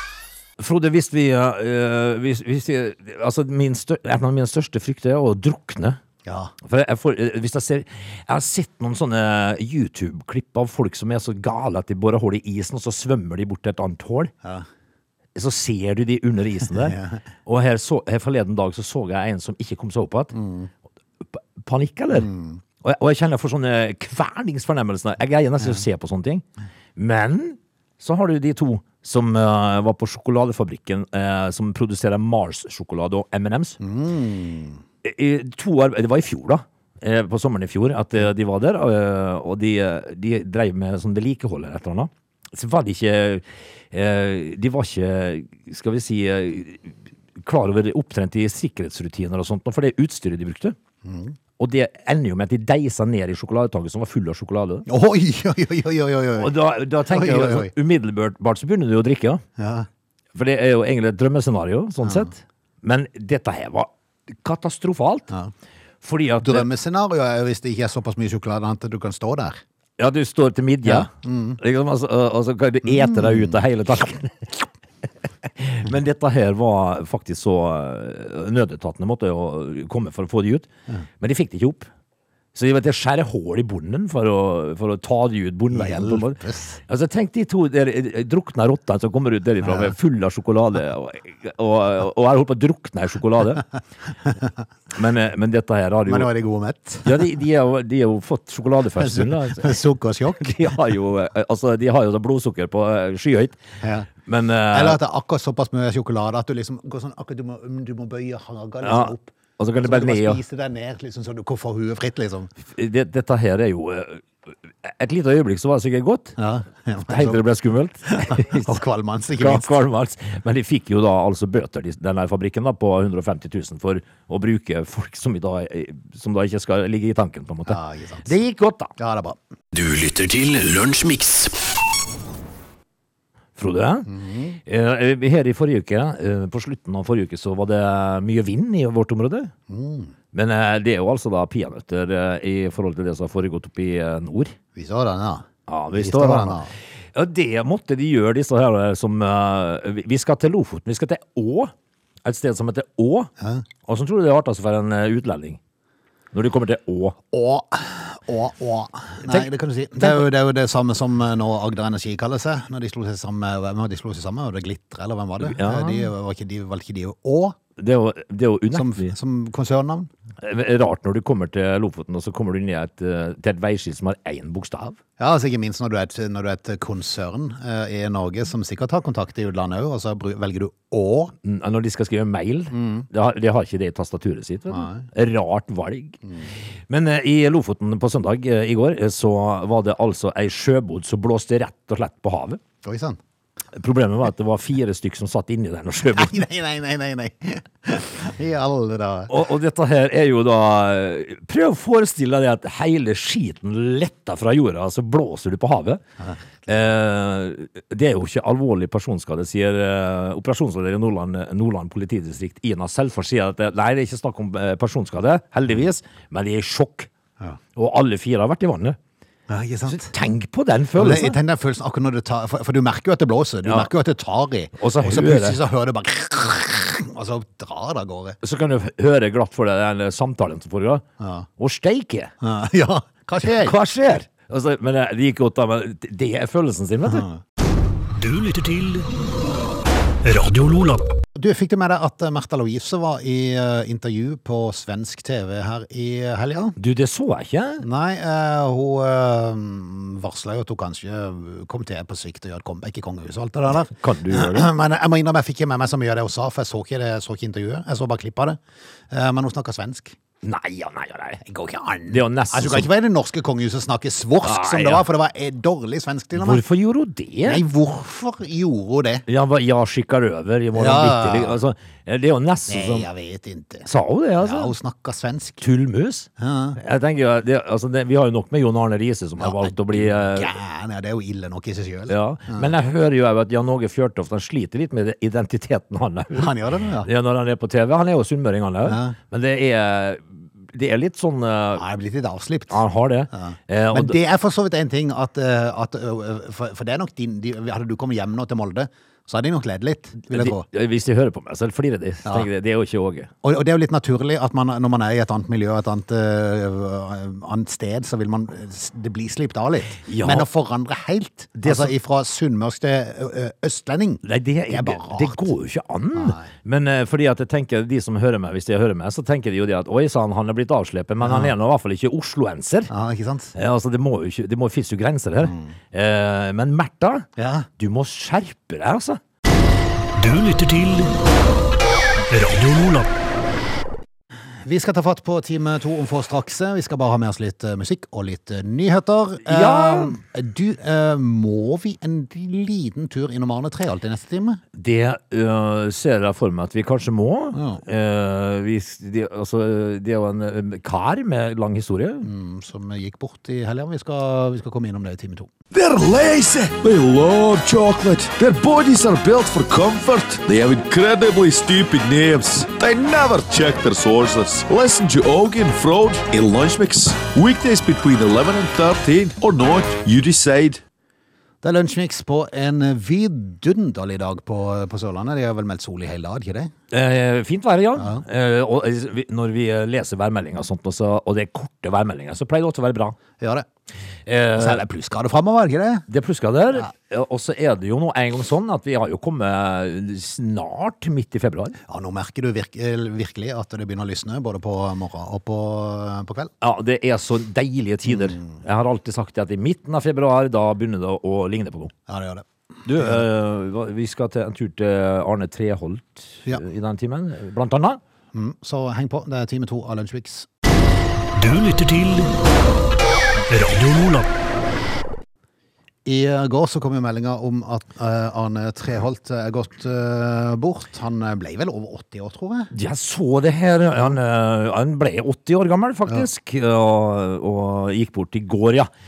Frode, hvis vi, eh, hvis, hvis vi Altså, min stør, en av mine største frykter er å drukne. ja. For jeg, får, eh, hvis jeg, ser, jeg har sett noen sånne YouTube-klipp av folk som er så gale at de borer hull i isen, og så svømmer de bort til et annet hull. Så ser du de under isen der. Og her, så, her forleden dag så så jeg en som ikke kom seg opp igjen. Pa- Panikk, eller? Og, jeg, og jeg kjenner jeg får sånne kverningsfornemmelser. Jeg greier nesten ikke å se på sånne ting. Men så har du de to som eh, var på sjokoladefabrikken, eh, som produserer Mars-sjokolade og M&M's. I to arbe- Det var i fjor, da. eh, På sommeren i fjor at eh, de var der. eh, Og de, eh, de drev med sånn vedlikehold eller et eller annet. Så var de ikke eh, De var ikke, skal vi si, eh, klar over opptrent i sikkerhetsrutiner og sånt, for det utstyret de brukte. Mm. Og det ender jo med at de deisa ned i sjokoladetaket som var full av sjokolade. Oi, oi, oi, oi, oi, oi. Og da, da Oi, tenker oi, oi. jeg jo, umiddelbart så begynner du å drikke. da. Ja. For det er jo egentlig et drømmescenario, sånn sett. Men dette her var katastrofalt. Fordi at Drømmescenario er jo hvis det ikke er såpass mye sjokolade at du kan stå der. Ja, du står til midja, Mm. liksom, altså, og og så kan du ete deg ut av hele tanken. Men dette her var faktisk så eh, Nødetatene måtte jo komme for å få de ut. Men de fikk det ikke opp. Så de måtte skjære hull i bonden for å, for å ta de ut bondveien. på en måte. Hjelpes. Altså, tenk de to der, eh, drukna rottene som kommer ut derifra med full av sjokolade, og, og, og har holdt på å drukne i sjokolade. Men, eh, men dette her har Men nå jo er de gode og mett. ja, de, de, har, jo- de har jo fått sjokoladefødsel. da. Sukkersjokk. De har jo, eh, altså, de har jo da blodsukker på eh, skyhøyt. Ja. Men eh, Eller at det er akkurat såpass mye sjokolade at du liksom går sånn akkurat du må, du må bøye haga liksom ja, opp. og så Så må kan det du bare ned. bare og- spise deg ned, liksom, så du kan få huet fritt, liksom. Det, dette her er jo eh, Et lite øyeblikk så var det sikkert godt. Ja. ja Helt til det ble skummelt. og kvalmans, ikke Klar- minst. Kvalmans. Men de fikk jo da altså bøter, de- den der fabrikken, da, på 150 000 for å bruke folk som, i dag, eh, som da ikke skal ligge i tanken, på en måte. Ja, ikke sant. Det gikk godt, da. Ja, det er bra. Du lytter til Lunsjmix. Frode. Eh, Her i forrige uke, eh, på slutten av forrige uke, så var det mye vind i vårt område. Men eh, det er jo altså da peanøtter eh, i forhold til det som har foregått oppe i eh, nord. Vi så den, ja. Ja, vi I står her nå. Stavanger. Ja, det måtte de gjøre, disse her eh, som eh, vi- Vi skal til Lofoten. Vi skal til Å. Et sted som heter Å. Og så tror du det er artig for en eh, utlending. Når du kommer til Å. Og, og, og. Nei, Tenk- det kan du si. Det er jo det, er jo det samme som eh, nå Agder Energi kaller seg. Når de slo seg sammen, hvem var det de slo seg sammen? Var det Glitre, eller hvem var det? Ja. Eh, De, var ikke, de valgte ikke de å Det er jo, det er jo som, unektelig. eh, som konsernnavn? Rart når du kommer til Lofoten, og så kommer du ned et, eh, til et veiskilt som har én bokstav. Ja, altså ikke minst når du er et, når du er et konsern eh, i Norge som sikkert har kontakt i utlandet òg, og så bru- velger du Å. Mm, Når de skal skrive mail. De, har, de har ikke det i tastaturet sitt. Vet du. Rart valg. Men eh, i Lofoten på søndag eh, i går, eh, så var det altså ei sjøbod som blåste rett og slett på havet. Oi sann. Problemet var at det var fire stykk som satt inni der når sjøboden Nei, nei, nei, nei, nei. I alle dager. Og, og dette her er jo da Prøv å forestille deg at hele skiten letter fra jorda, så blåser du på havet. Eh, det er jo ikke alvorlig personskade, sier eh, operasjonsleder i Nordland, Nordland politidistrikt, Ina Selfors, sier at det, nei, det er ikke snakk om eh, personskade, heldigvis, men de er i sjokk. Ja. Og alle fire har vært i vannet. Ja, ikke sant? Tenk på den Det, jeg følelsen! tenker den følelsen akkurat når det tar For, for du merker jo at det blåser. Du Ja. merker jo at det tar i. Og så hører plutselig det. så hører du bare Og så drar det av gårde. Så kan du f- høre glatt for deg den eh, samtalen som foregår. Ja. Og steike! Ja, Ja, hva skjer? Hva skjer? Altså, men eh, det gikk godt, da. Men det er følelsen sin, vet du. Du lytter til Radio Lola. Du, fikk du med deg at eh, Märtha Louise var i eh, intervju på svensk TV her i eh, helga? Du, det så jeg ikke. Nei, eh, hun uh, varsla jo at hun kanskje eh, kom til på sikt og gjør et comeback i kongehuset og alt det der. Kan du gjøre det? Men jeg må innrømme, jeg fikk ikke med meg så mye av det hun sa, for jeg så ikke, det, så ikke intervjuet. Jeg så bare klipp av det. Eh, men hun snakker svensk. Nei ja, nei ja, nei. Det går ikke an. Det er jo nesten Altså, du kan ikke være i det norske kongehuset og snakke svorsk Nei, som det ja. var, for det var eh, dårlig svensk til og med. Hvorfor gjorde hun det? Nei, hvorfor gjorde hun det? Ja, hva- ja skikker over i morgen Ja. bitte litt. Altså, det er jo nesten Nei, som jeg vet ikke. Sa hun det, altså? Ja, hun snakker svensk. Tullmus? Jeg tenker jo, det, altså, det, Vi har jo nok med Jon Arne Riise, som har valgt å bli eh, Gæren, ja, det er jo ille nok i seg sjøl. ja. Men jeg hører jo at Jan Åge Fjørtoft han sliter litt med identiteten han er. Han gjør det nå, ja. Ja, når han er på TV. Han er jo sunnmøring, han òg. Ja. Men det er, det er litt sånn eh, Han er blitt litt avslipt. Han har det. Eh, og Men d- det er for så vidt en ting at, eh, at eh, for, for det er nok din de, Hadde du kommet hjem nå til Molde, så hadde de nok ledd litt, vil jeg tro. de, hvis de hører på meg, så flirer de. Så Ja. tenker de, Det er jo ikke Åge. Og, og det er jo litt naturlig at man, når man er i et annet miljø, et annet, eh, annet sted, så vil man s- Det blir slipt av litt. Ja. Men å forandre helt, Det altså som- ifra sunnmørsk til ø, ø, østlending Nei, det, Det er bare rart. det går jo ikke an. Nei. Men eh, fordi at jeg tenker de som hører meg, hvis de hører meg, så tenker de jo det at oi sann, han er blitt avslepet, men han er nå i hvert fall ikke osloenser. Ja, ikke sant? Eh, altså, det må jo ikke, det må finnes jo grenser her. Mm. Eh, men Märtha, Ja. du må skjerpe deg, altså. Du lytter til Radio Lola. Vi skal ta fatt på time to om få straks. Vi skal bare ha med oss litt eh, musikk og litt eh, nyheter. Ja. Eh, Du, eh, må vi en liten tur innom Arne Treholt i neste time? Det eh, ser jeg for meg at vi kanskje må. Ja. Eh, vi, de, altså, det er jo en eh, kar med lang historie. Mm, Som gikk bort i helga. Vi, skal- vi skal komme innom det i time to. They're lazy. They love chocolate. Their bodies are built for comfort. They have incredibly stupid names. They never check their sources. Listen to Augie and Frode in Lunch Mix. Weekdays between 11 and 13 or not, you decide. Det er lunsjmix på en vidunderlig dag på, på Sørlandet. De har vel meldt sol i hele dag, ikke det? Eh, fint vær, ja. Eh, og eh, vi- når vi eh, leser værmeldinger og sånt, og så- og det er korte værmeldinger, så pleier det også å være bra. Gjør det. Eh, Så er det plussgrader framover, ikke det? det pluska der. Og så er det jo nå en gang sånn at vi har jo kommet snart midt i februar. Ja, nå merker du virk, eh, virkelig at det begynner å lysne, både på morgen og på, eh, på kveld. Ja, det er så deilige tider. Mm. Jeg har alltid sagt at i midten av februar, da begynner det å ligne på noe. Ja, det gjør det. Du, eh, hva- vi skal til en tur til Arne Treholt Ja. eh, i den timen, blant annet. Mm, så heng på. Det er time to av lunsjmix. Du lytter til Radio Lola. I går så kom jo meldinga om at eh, Arne Treholt er gått eh, bort. Han ble vel over 80 år, tror jeg. Jeg så det her. Han, eh, han ble 80 år gammel, faktisk, og, og gikk bort i går, ja.